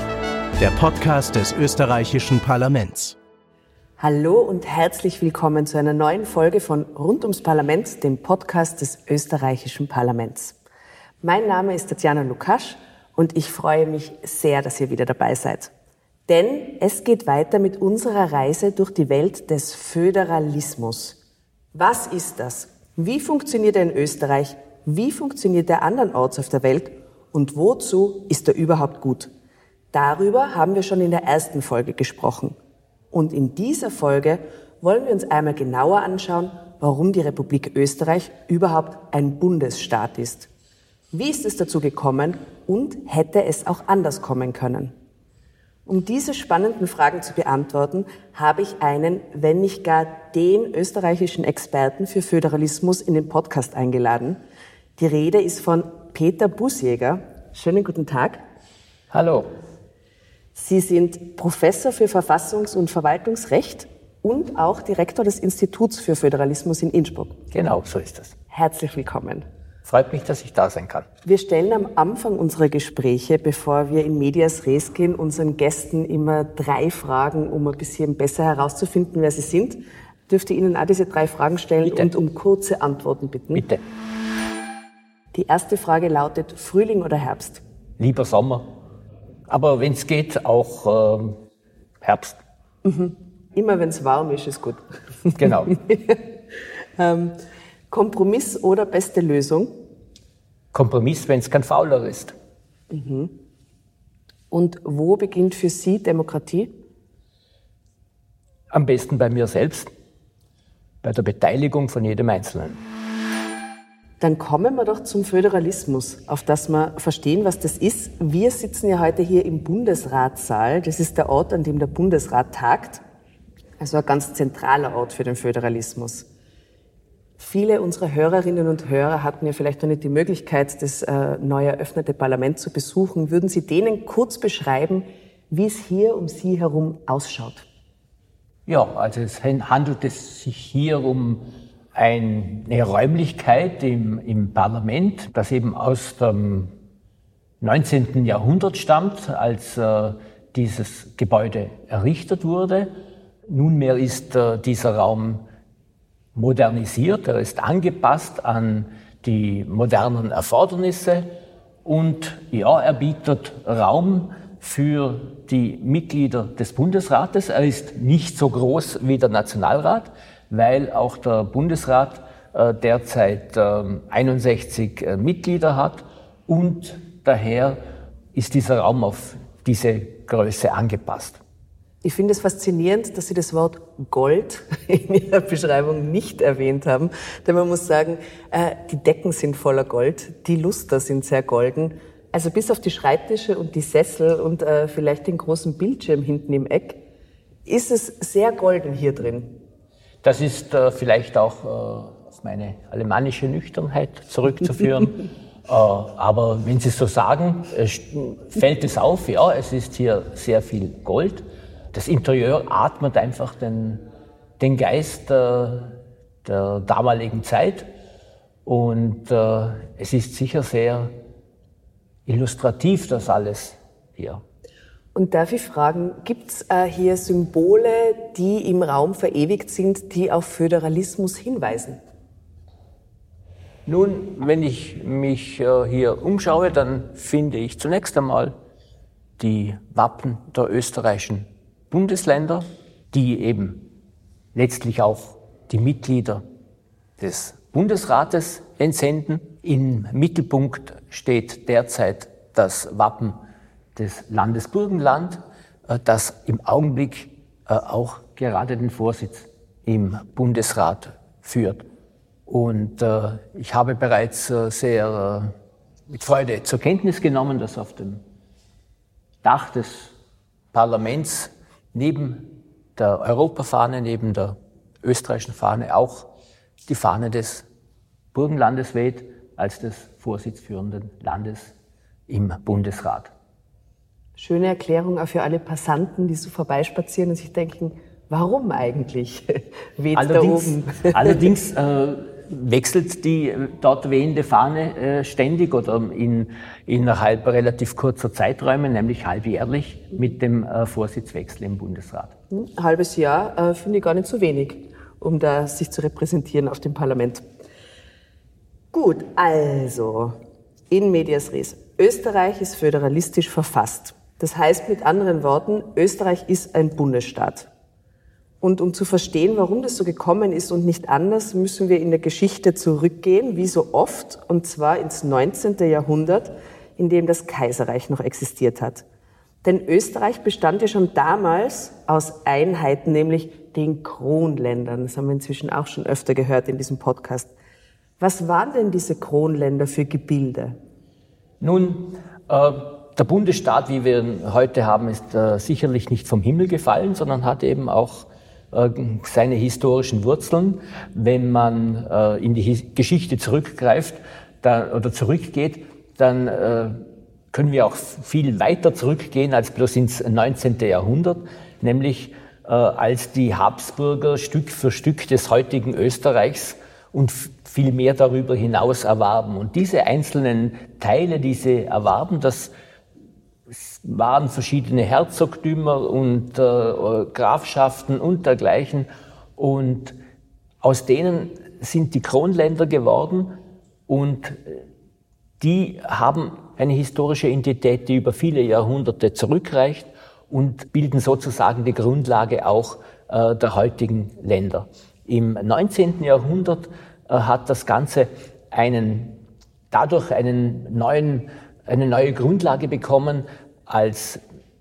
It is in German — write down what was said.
Der Podcast des österreichischen Parlaments. Hallo und herzlich willkommen zu einer neuen Folge von Rund ums Parlament, dem Podcast des österreichischen Parlaments. Mein Name ist Tatjana Lukasch und ich freue mich sehr, dass ihr wieder dabei seid. Denn es geht weiter mit unserer Reise durch die Welt des Föderalismus. Was ist das? Wie funktioniert er in Österreich? Wie funktioniert er andernorts auf der Welt? Und wozu ist er überhaupt gut? Darüber haben wir schon in der ersten Folge gesprochen. Und in dieser Folge wollen wir uns einmal genauer anschauen, warum die Republik Österreich überhaupt ein Bundesstaat ist. Wie ist es dazu gekommen und hätte es auch anders kommen können? Um diese spannenden Fragen zu beantworten, habe ich einen, wenn nicht gar den österreichischen Experten für Föderalismus in den Podcast eingeladen. Die Rede ist von Peter Busjäger. Schönen guten Tag. Hallo. Sie sind Professor für Verfassungs- und Verwaltungsrecht und auch Direktor des Instituts für Föderalismus in Innsbruck. Genau, so ist es. Herzlich willkommen. Freut mich, dass ich da sein kann. Wir stellen am Anfang unserer Gespräche, bevor wir in Medias Res gehen, unseren Gästen immer drei Fragen, um ein bisschen besser herauszufinden, wer sie sind. Dürfte Ihnen auch diese drei Fragen stellen Bitte. und um kurze Antworten bitten. Bitte. Die erste Frage lautet Frühling oder Herbst? Lieber Sommer. Aber wenn es geht, auch ähm, Herbst. Immer wenn es warm ist, ist gut. Genau. Ähm, Kompromiss oder beste Lösung? Kompromiss, wenn es kein Fauler ist. Und wo beginnt für Sie Demokratie? Am besten bei mir selbst, bei der Beteiligung von jedem Einzelnen. Dann kommen wir doch zum Föderalismus, auf das wir verstehen, was das ist. Wir sitzen ja heute hier im Bundesratssaal. Das ist der Ort, an dem der Bundesrat tagt. Also ein ganz zentraler Ort für den Föderalismus. Viele unserer Hörerinnen und Hörer hatten ja vielleicht noch nicht die Möglichkeit, das äh, neu eröffnete Parlament zu besuchen. Würden Sie denen kurz beschreiben, wie es hier um Sie herum ausschaut? Ja, also es handelt es sich hier um eine Räumlichkeit im, im Parlament, das eben aus dem 19. Jahrhundert stammt, als äh, dieses Gebäude errichtet wurde. Nunmehr ist äh, dieser Raum modernisiert, er ist angepasst an die modernen Erfordernisse und ja, er bietet Raum für die Mitglieder des Bundesrates. Er ist nicht so groß wie der Nationalrat, weil auch der Bundesrat äh, derzeit ähm, 61 äh, Mitglieder hat und daher ist dieser Raum auf diese Größe angepasst. Ich finde es faszinierend, dass Sie das Wort Gold in Ihrer Beschreibung nicht erwähnt haben. Denn man muss sagen, äh, die Decken sind voller Gold, die Luster sind sehr golden. Also bis auf die Schreibtische und die Sessel und vielleicht den großen Bildschirm hinten im Eck ist es sehr golden hier drin. Das ist äh, vielleicht auch äh, auf meine alemannische Nüchternheit zurückzuführen. äh, aber wenn Sie so sagen, äh, fällt es auf, ja, es ist hier sehr viel Gold. Das Interieur atmet einfach den, den Geist äh, der damaligen Zeit. Und äh, es ist sicher sehr illustrativ, das alles hier. Und darf ich fragen, gibt es äh, hier Symbole, die im Raum verewigt sind, die auf Föderalismus hinweisen? Nun, wenn ich mich äh, hier umschaue, dann finde ich zunächst einmal die Wappen der österreichischen Bundesländer, die eben letztlich auch die Mitglieder des Bundesrates entsenden. Im Mittelpunkt steht derzeit das Wappen des Landes Burgenland, äh, das im Augenblick äh, auch gerade den Vorsitz im Bundesrat führt. Und äh, ich habe bereits sehr mit Freude zur Kenntnis genommen, dass auf dem Dach des Parlaments neben der Europafahne, neben der österreichischen Fahne auch die Fahne des Burgenlandes weht, als des vorsitzführenden Landes im Bundesrat. Schöne Erklärung auch für alle Passanten, die so vorbeispazieren und sich denken, warum eigentlich weht da Allerdings, oben? allerdings äh, wechselt die dort wehende Fahne äh, ständig oder in, innerhalb relativ kurzer Zeiträume, nämlich halbjährlich mit dem äh, Vorsitzwechsel im Bundesrat. Ein hm, halbes Jahr äh, finde ich gar nicht so wenig, um da sich zu repräsentieren auf dem Parlament. Gut, also in medias res. Österreich ist föderalistisch verfasst. Das heißt mit anderen Worten, Österreich ist ein Bundesstaat. Und um zu verstehen, warum das so gekommen ist und nicht anders, müssen wir in der Geschichte zurückgehen, wie so oft, und zwar ins 19. Jahrhundert, in dem das Kaiserreich noch existiert hat. Denn Österreich bestand ja schon damals aus Einheiten, nämlich den Kronländern. Das haben wir inzwischen auch schon öfter gehört in diesem Podcast. Was waren denn diese Kronländer für Gebilde? Nun, äh, der Bundesstaat, wie wir ihn heute haben, ist äh, sicherlich nicht vom Himmel gefallen, sondern hat eben auch äh, seine historischen Wurzeln. Wenn man äh, in die Geschichte zurückgreift dann, oder zurückgeht, dann äh, können wir auch viel weiter zurückgehen als bloß ins 19. Jahrhundert, nämlich als die Habsburger Stück für Stück des heutigen Österreichs und viel mehr darüber hinaus erwarben. Und diese einzelnen Teile, diese erwarben, das waren verschiedene Herzogtümer und äh, Grafschaften und dergleichen. Und aus denen sind die Kronländer geworden und die haben eine historische Identität, die über viele Jahrhunderte zurückreicht und bilden sozusagen die Grundlage auch äh, der heutigen Länder. Im 19. Jahrhundert äh, hat das Ganze einen, dadurch einen neuen eine neue Grundlage bekommen, als